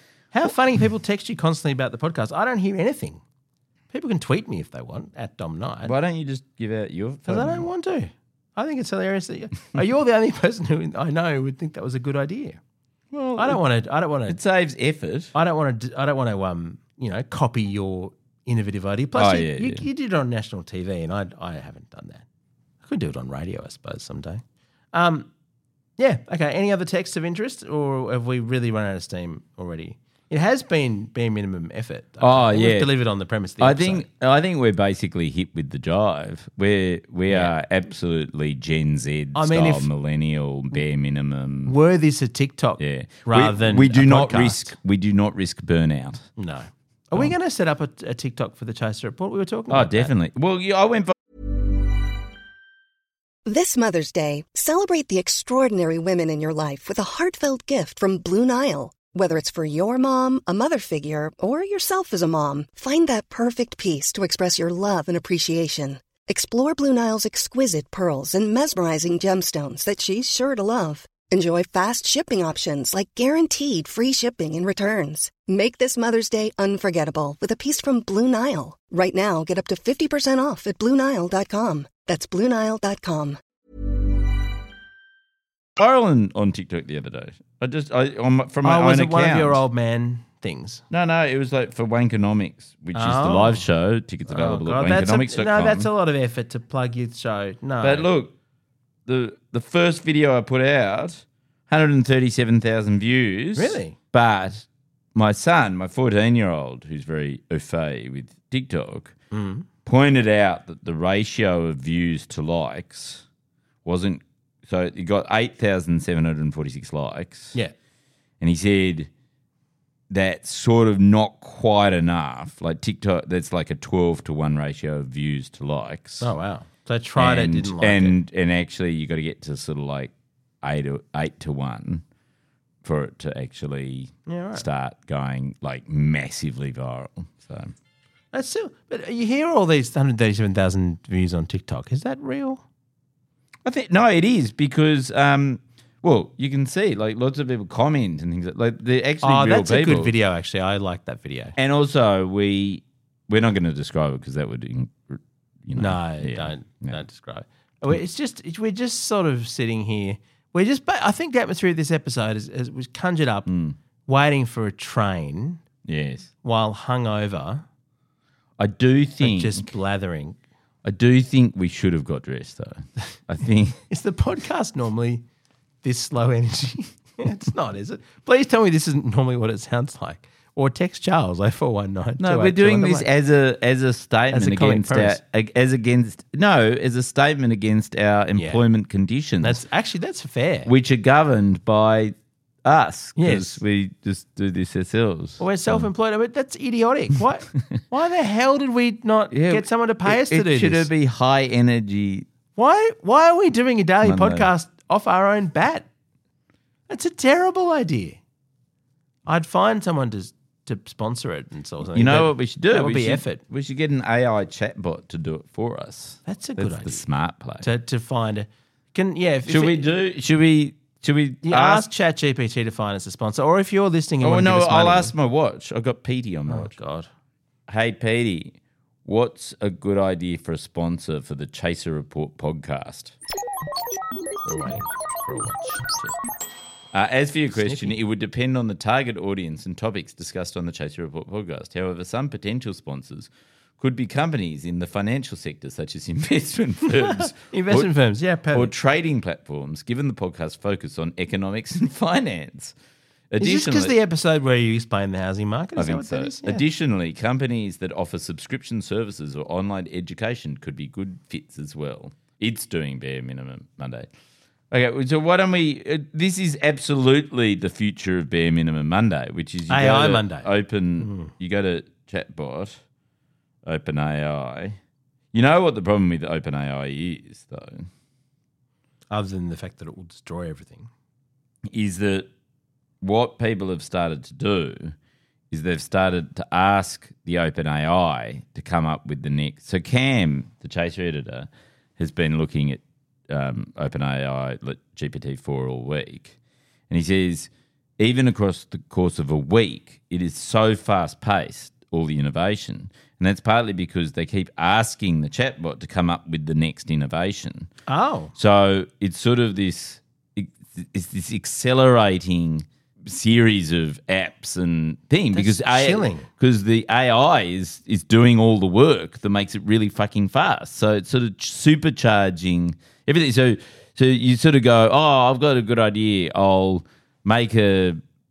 How funny people text you constantly about the podcast. I don't hear anything. People can tweet me if they want at Dom Knight. Why don't you just give out your? Because I don't want to. I think it's hilarious that you, are you're the only person who I know who would think that was a good idea. Well, I don't want to. I don't want It to. saves effort. I don't want to. I don't want to. Um, you know, copy your innovative idea. Plus, Oh, you, yeah, you, yeah. you did it on national TV, and I I haven't done that. I could do it on radio, I suppose, someday. Um, yeah. Okay. Any other texts of interest, or have we really run out of steam already? It has been bare minimum effort. though. Oh, We've yeah. delivered on the premise. Of the I episode. think I think we're basically hit with the jive. We're we are absolutely Gen Z I mean, style if- millennial bare minimum. were this a TikTok Yeah, rather we, than we a do not podcast? risk we do not risk burnout. No. Are we going to set up a, a TikTok for the Chaser Report? We were talking Oh, about. that. definitely. Well, yeah, I went. This Mother's Day, celebrate the extraordinary women in your life with a heartfelt gift from Blue Nile. Whether it's for your mom, a mother figure, or yourself as a mom, find that perfect piece to express your love and appreciation. Explore Blue Nile's exquisite pearls and mesmerizing gemstones that she's sure to love. Enjoy fast shipping options like guaranteed free shipping and returns. Make this Mother's Day unforgettable with a piece from Blue Nile. Right now, get up to 50% off at BlueNile.com. That's BlueNile.com. Viral on, on TikTok the other day. I just I on, my- from my oh, own was it account. one of your old man things? No, no, it was like for Wankonomics, which is the Oh. live show. Tickets Oh, available God, at that's a, wankonomics.com. no, that's a lot of effort to plug your show. No, But look, the the first video I put out, 137,000 views. Really? But my son, my 14 year old, who's very au fait with TikTok, Mm. pointed out that the ratio of views to likes wasn't. So it got 8,746 likes. yeah, And he said that's sort of not quite enough. Like TikTok, that's like a 12 to 1 ratio of views to likes oh wow. So I tried and, it, didn't like it. and, And actually, you got to get to sort of like eight or eight to one for it to actually start going like massively viral. So That's still, but you hear all these 137,000 views on TikTok. Is that real? I think no, it is because um, well, you can see like lots of people comment and things like, like they're actually Oh, real that's people. a good video. Actually, I like that video. And also, we we're not going to describe it because that would in- you know No, yeah, don't yeah. don't describe. Oh, It's just it's, we're just sort of sitting here. We're just. But I think the atmosphere of this episode is, is was conjured up, Mm. waiting for a train yes. while hungover, I do but think just blathering. I do think we should have got dressed though. I think Is the podcast normally this slow energy? it's not, is it? Please tell me this isn't normally what it sounds like. Or text Charles oh four one nine. No, we're doing this as a as a statement As a comic against our, premise. ag- as against no as a statement against our employment conditions, That's actually that's fair. We, which are governed by us. 'cause Yes. we just do this ourselves. we're self-employed, but that's idiotic. Why? why the hell did we not Yeah, get someone to pay it- us to it do should this? be high energy. Why why are we doing a daily Monday. podcast off our own bat? That's a terrible idea. I'd find someone to to sponsor it and so You know what we should do? That would we be should, effort. We should get an AI chatbot to do it for us. That's a That's good the idea. smart play. To to find a can yeah. If, should if we it- do? Should we? Should we you ask, ask? ChatGPT to find us a sponsor, or if you're listening, and Oh wanna no! give us I'll money- ask my watch. I've got Petey on my Oh watch. God, Hey, Petey, what's a good idea for a sponsor for the Chaser Report podcast? Uh, as for your question, it would depend on the target audience and topics discussed on the Chaser Report podcast. However, some potential sponsors could be companies in the financial sector, such as investment firms, investment or, firms, yeah, or perfect. trading platforms. Given the podcast focus on economics and finance, Is this because Additionally- the episode where you explain the housing market? Is that what that is? Yeah. Additionally, companies that offer subscription services or online education could be good fits as well. It's doing bare minimum Monday. Okay, well, so why don't we? Uh, this is absolutely the future of bare minimum Monday, which is you AI go to Monday. Mm-hmm. Open, you go to chatbot, open AI. You know what the problem with open AI is, though, Other than the fact that it will destroy everything. is that what people have started to do is they've started to ask the open AI to come up with the next. So Cam, the Chaser editor, has been looking at um, open AI, like GPT-4 all week. And he says, even across the course of a week, it is so fast paced, all the innovation. And that's partly because they keep asking the chatbot to come up with the next innovation. Oh, So it's sort of this it's this accelerating series of apps and thing because chilling. because the AI is is doing all the work that makes it really fucking fast. So it's sort of supercharging everything. So so you sort of go, oh, I've got a good idea. I'll make a